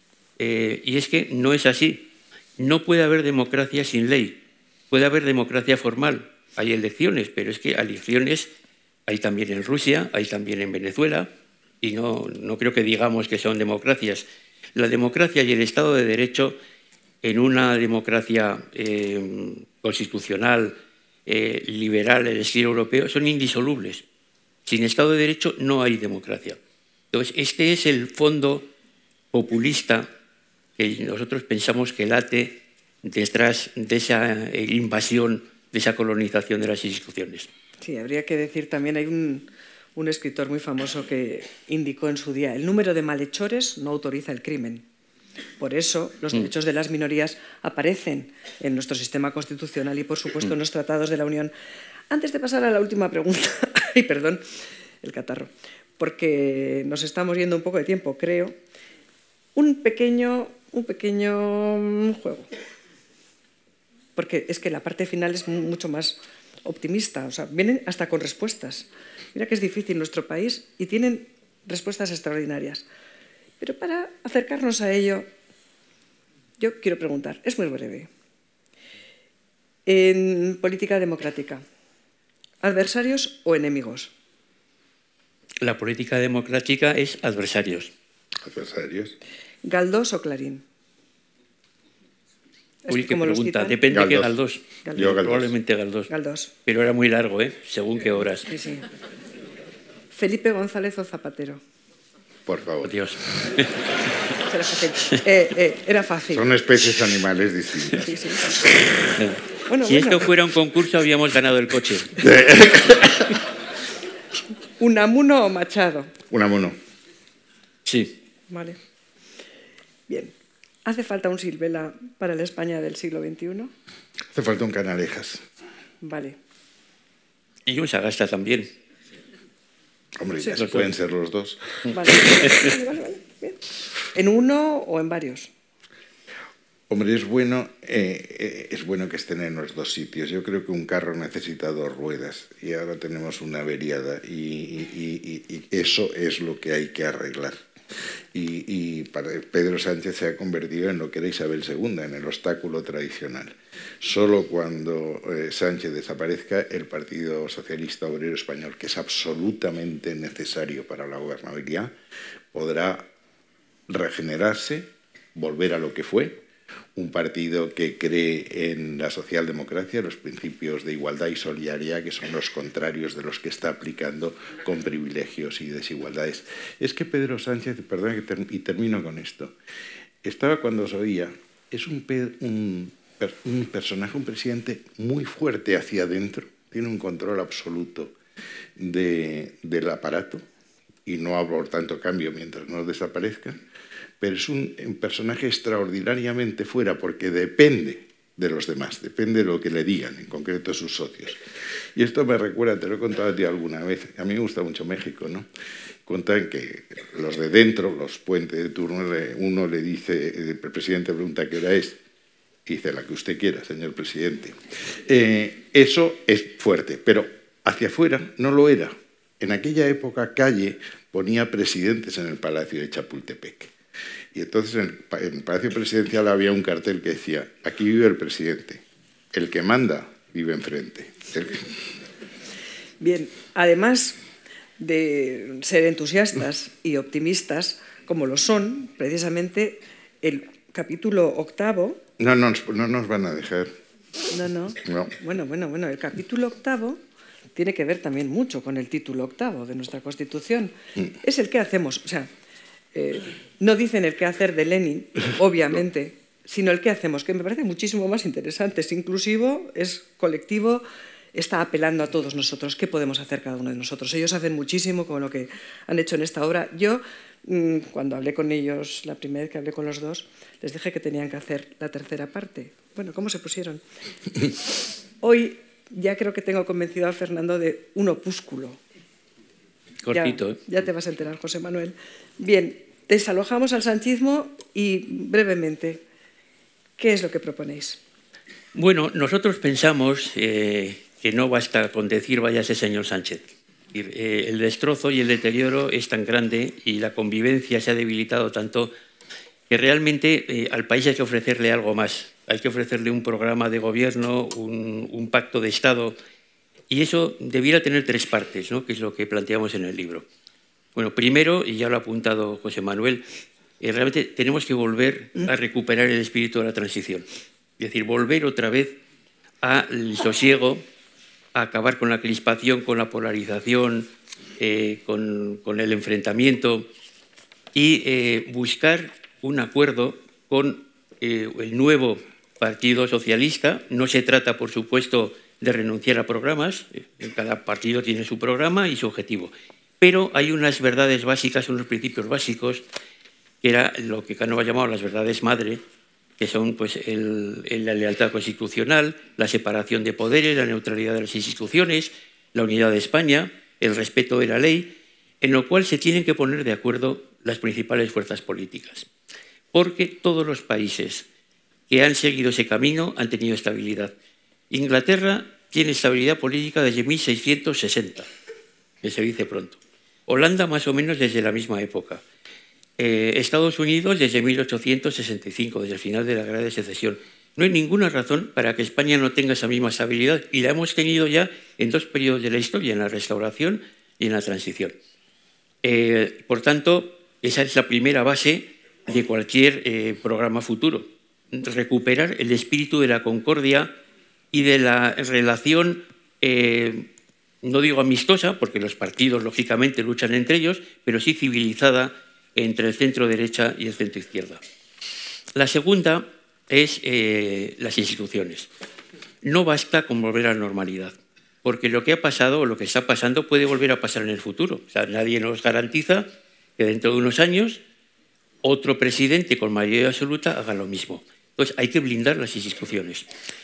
Eh, y es que no es así. No puede haber democracia sin ley. Puede haber democracia formal. Hay elecciones, pero es que elecciones hay también en Rusia, hay también en Venezuela, y no, no creo que digamos que son democracias. La democracia y el Estado de Derecho en una democracia eh, constitucional, eh, liberal, el estilo europeo, son indisolubles. Sin Estado de Derecho no hay democracia. Entonces, este es el fondo populista que nosotros pensamos que late detrás de esa eh, invasión, de esa colonización de las instituciones. Sí, habría que decir también, hay un, un escritor muy famoso que indicó en su día, el número de malhechores no autoriza el crimen. Por eso los mm. derechos de las minorías aparecen en nuestro sistema constitucional y, por supuesto, en los tratados de la Unión. Antes de pasar a la última pregunta, y perdón, el catarro, porque nos estamos yendo un poco de tiempo, creo, un pequeño, un pequeño juego. Porque es que la parte final es mucho más optimista, o sea, vienen hasta con respuestas. Mira que es difícil nuestro país y tienen respuestas extraordinarias. Pero para acercarnos a ello, yo quiero preguntar, es muy breve. En política democrática, ¿adversarios o enemigos? La política democrática es adversarios. Adversarios. ¿Galdós o Clarín? Uy, qué pregunta. Depende de qué Galdós. Yo Probablemente Galdós. Galdós. Pero era muy largo, ¿eh? Según qué horas. Sí, sí. Felipe González o Zapatero. Por favor. Dios. Era fácil. Eh, eh, era fácil. Son especies animales distintas. Sí, sí. Bueno, si esto fuera un concurso, habíamos ganado el coche. ¿Unamuno o Machado? Unamuno. Sí. Vale. Bien. ¿Hace falta un Silvela para la España del siglo XXI? Hace falta un Canalejas. Vale. Y un Sagasta también. Hombre, ya pueden ser los dos. Vale, vale, vale. Bien. ¿En uno o en varios? Hombre, es bueno, eh, es bueno que estén en los dos sitios. Yo creo que un carro necesita dos ruedas y ahora tenemos una averiada y, y, y eso es lo que hay que arreglar. Y, Pedro Sánchez se ha convertido en lo que era Isabel II, en el obstáculo tradicional. Solo cuando eh, Sánchez desaparezca, el Partido Socialista Obrero Español, que es absolutamente necesario para la gobernabilidad, podrá regenerarse, volver a lo que fue un partido que cree en la socialdemocracia, los principios de igualdad y solidaridad, que son los contrarios de los que está aplicando con privilegios y desigualdades. Es que Pedro Sánchez, perdón, y termino con esto, estaba cuando os oía, es un, personaje, un presidente muy fuerte hacia adentro, tiene un control absoluto de, del aparato y no habrá tanto cambio mientras no desaparezca pero es un, personaje extraordinariamente fuera porque depende de los demás, depende de lo que le digan, en concreto sus socios. Y esto me recuerda, te lo he contado a ti alguna vez, a mí me gusta mucho México, ¿no? Cuentan que los de dentro, los puentes de turno, uno le dice, el presidente pregunta qué hora es, y dice la que usted quiera, señor presidente. Eh, eso es fuerte, pero hacia afuera no lo era. En aquella época Calle ponía presidentes en el Palacio de Chapultepec. Y entonces en el Palacio Presidencial había un cartel que decía, aquí vive el presidente, el que manda vive enfrente. Bien, además de ser entusiastas y optimistas, como lo son, precisamente el capítulo octavo... No, no, no nos van a dejar. No, no, no. Bueno, bueno, bueno, el capítulo octavo tiene que ver también mucho con el título octavo de nuestra Constitución. Mm. Es el que hacemos, o sea, eh, no dicen el qué hacer de Lenin, obviamente, sino el qué hacemos, que me parece muchísimo más interesante. Es inclusivo, es colectivo, está apelando a todos nosotros. ¿Qué podemos hacer cada uno de nosotros? Ellos hacen muchísimo con lo que han hecho en esta obra. Yo, mm, cuando hablé con ellos, la primera vez que hablé con los dos, les dije que tenían que hacer la tercera parte. Bueno, ¿cómo se pusieron? Hoy ya creo que tengo convencido a Fernando de un opúsculo. Cortito. Ya, ¿eh? ya te vas a enterar, José Manuel. Bien, desalojamos al sanchismo y brevemente, ¿qué es lo que proponéis? Bueno, nosotros pensamos eh, que no basta con decir váyase señor Sánchez. Eh, el destrozo y el deterioro es tan grande y la convivencia se ha debilitado tanto que realmente eh, al país hay que ofrecerle algo más. Hay que ofrecerle un programa de gobierno, un, pacto de Estado, y eso debiera tener tres partes, ¿no? que es lo que planteamos en el libro. Bueno, primero, y ya lo ha apuntado José Manuel, eh, realmente tenemos que volver a recuperar el espíritu de la transición. Es decir, volver otra vez al sosiego, a acabar con la crispación, con la polarización, eh, con, el enfrentamiento y eh, buscar un acuerdo con el nuevo Partido Socialista. No se trata, por supuesto, de renunciar a programas. Cada partido tiene su programa y su objetivo. Pero hay unas verdades básicas, unos principios básicos, que era lo que Canova llamado las verdades madre, que son pues, la lealtad constitucional, la separación de poderes, la neutralidad de las instituciones, la unidad de España, el respeto de la ley, en lo cual se tienen que poner de acuerdo las principales fuerzas políticas. Porque todos los países que han seguido ese camino han tenido estabilidad. Inglaterra tiene estabilidad política desde 1660, que se dice pronto. Holanda más o menos desde la misma época. Eh, Estados Unidos desde 1865, desde el final de la Guerra de Secesión. No hay ninguna razón para que España no tenga esa misma estabilidad y la hemos tenido ya en dos periodos de la historia, en la restauración y en la transición. Eh, por tanto, esa es la primera base de cualquier eh, programa futuro, recuperar el espíritu de la concordia y de la relación no digo amistosa, porque los partidos lógicamente luchan entre ellos, pero sí civilizada entre el centro derecha y el centro izquierda. La segunda es eh, las instituciones. No basta con volver a la normalidad, porque lo que ha pasado o lo que está pasando puede volver a pasar en el futuro. Nadie nos garantiza que dentro de unos años otro presidente con mayoría absoluta haga lo mismo. Entonces hay que blindar las instituciones.